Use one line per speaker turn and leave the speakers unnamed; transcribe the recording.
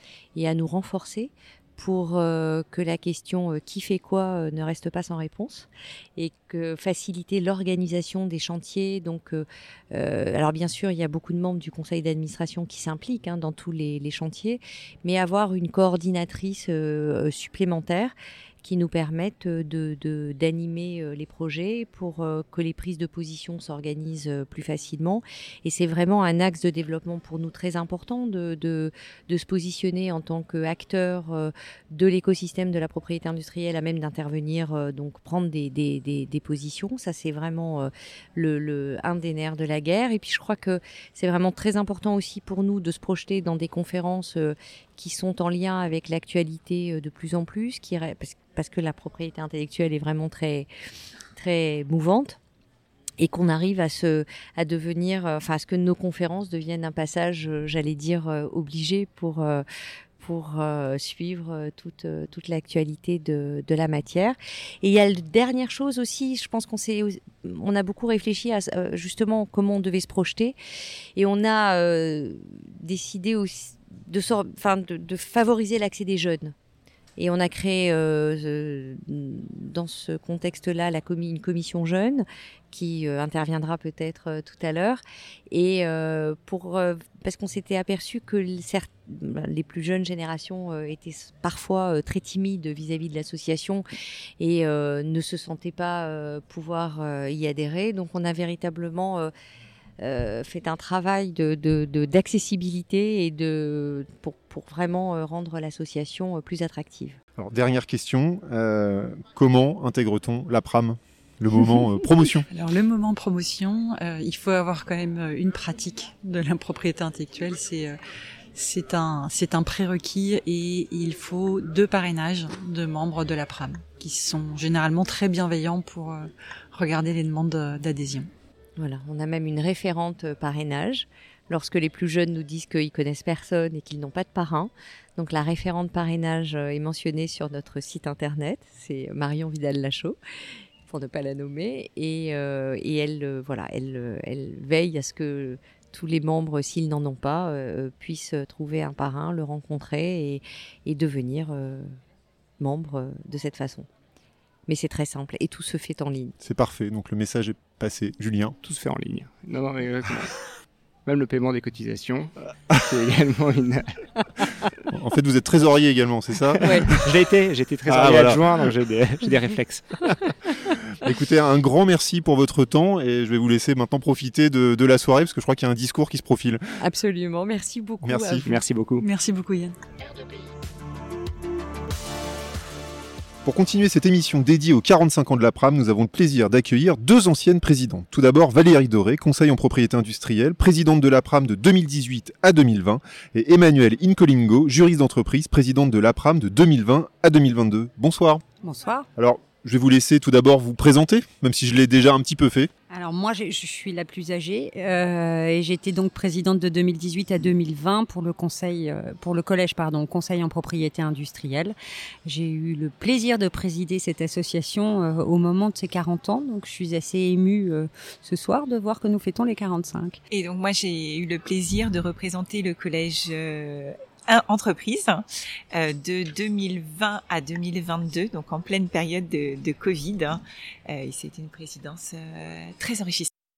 et à nous renforcer pour euh, que la question euh, qui fait quoi euh, ne reste pas sans réponse et que faciliter l'organisation des chantiers. Donc, alors bien sûr, il y a beaucoup de membres du conseil d'administration qui s'impliquent hein, dans tous les, chantiers, mais avoir une coordinatrice supplémentaire qui nous permettent euh, de de- d'animer euh, les projets pour euh, que les prises de position s'organisent plus facilement. Et c'est vraiment un axe de développement pour nous très important de, de, se positionner en tant qu'acteur de l'écosystème de la propriété industrielle, à même d'intervenir, donc prendre des, des, des, des positions. Ça, c'est vraiment le, le, un des nerfs de la guerre. Et puis, je crois que c'est vraiment très important aussi pour nous de se projeter dans des conférences qui sont en lien avec l'actualité euh, de plus en plus, parce, que la propriété intellectuelle est vraiment très, très mouvante et qu'on arrive à se à devenir euh, enfin à ce que nos conférences deviennent un passage euh, j'allais dire obligé pour pour suivre toute, toute l'actualité de, de la matière. Et il y a une dernière chose aussi, je pense qu'on s'est, on a beaucoup réfléchi à justement comment on devait se projeter, et on a décidé aussi de, favoriser l'accès des jeunes. Et on a créé euh, dans ce contexte-là une commission jeune qui euh, interviendra peut-être euh, tout à l'heure. Et pour parce qu'on s'était aperçu que certes, les plus jeunes générations étaient parfois très timides vis-à-vis de l'association et ne se sentaient pas pouvoir y adhérer. Donc on a véritablement fait un travail de, de- de- d'accessibilité et de pour, pour vraiment euh, rendre l'association euh, plus attractive.
Alors, dernière question, euh, comment intègre-t-on la PRAM Le moment euh, promotion?
Alors le moment promotion, euh, il faut avoir quand même euh, une pratique de la propriété intellectuelle. C'est euh, c'est un c'est un prérequis et il faut deux parrainages de membres de la PRAM qui sont généralement très bienveillants pour euh, regarder les demandes de- d'adhésion.
Voilà, on a même une référente euh, parrainage lorsque les plus jeunes nous disent qu'ils connaissent personne et qu'ils n'ont pas de parrain. Donc la référente parrainage euh, est mentionnée sur notre site internet, c'est Marion Vidal-Lachaud pour ne pas la nommer et, euh, elle voilà, elle veille à ce que tous les membres, s'ils n'en ont pas, puissent trouver un parrain, le rencontrer et, et devenir membre de cette façon. Mais c'est très simple et tout se fait en ligne.
C'est parfait, donc le message est passé. Julien
Tout se fait en ligne. Non, non, mais exactement. Même le paiement des cotisations, c'est également une.
En fait, vous êtes trésorier également, c'est ça
Ouais.
Je l'ai été, j'étais trésorier
Ah, voilà.
adjoint, donc j'ai des, j'ai des réflexes.
Écoutez, un grand merci pour votre temps et je vais vous laisser maintenant profiter de, de la soirée parce que je crois qu'il y a un discours qui se profile.
Absolument, merci beaucoup.
Merci.
Merci beaucoup.
Merci beaucoup Yann.
Pour continuer cette émission dédiée aux 45 ans de la PRAM, nous avons le plaisir d'accueillir deux anciennes présidentes. Tout d'abord, Valérie Doré, conseil en propriété industrielle, présidente de la PRAM de 2018 à 2020, et Emmanuel Incolingo, juriste d'entreprise, présidente de la PRAM de 2020 à 2022. Bonsoir.
Bonsoir.
Alors, je vais vous laisser tout d'abord vous présenter, même si je l'ai déjà un petit peu fait.
Alors moi, j'ai- je suis la plus âgée euh, et j'étais donc présidente de 2018 à 2020 pour le conseil, euh, pour le collège pardon, conseil en propriété industrielle. J'ai eu le plaisir de présider cette association euh, au moment de ses 40 ans, donc je suis assez émue euh, ce soir de voir que nous fêtons les 45.
Et donc moi j'ai eu le plaisir de représenter le collège euh, un- entreprise euh, de 2020 à 2022, donc en pleine période de, de Covid. hein. Euh, et c'était une présidence euh, très enrichissante.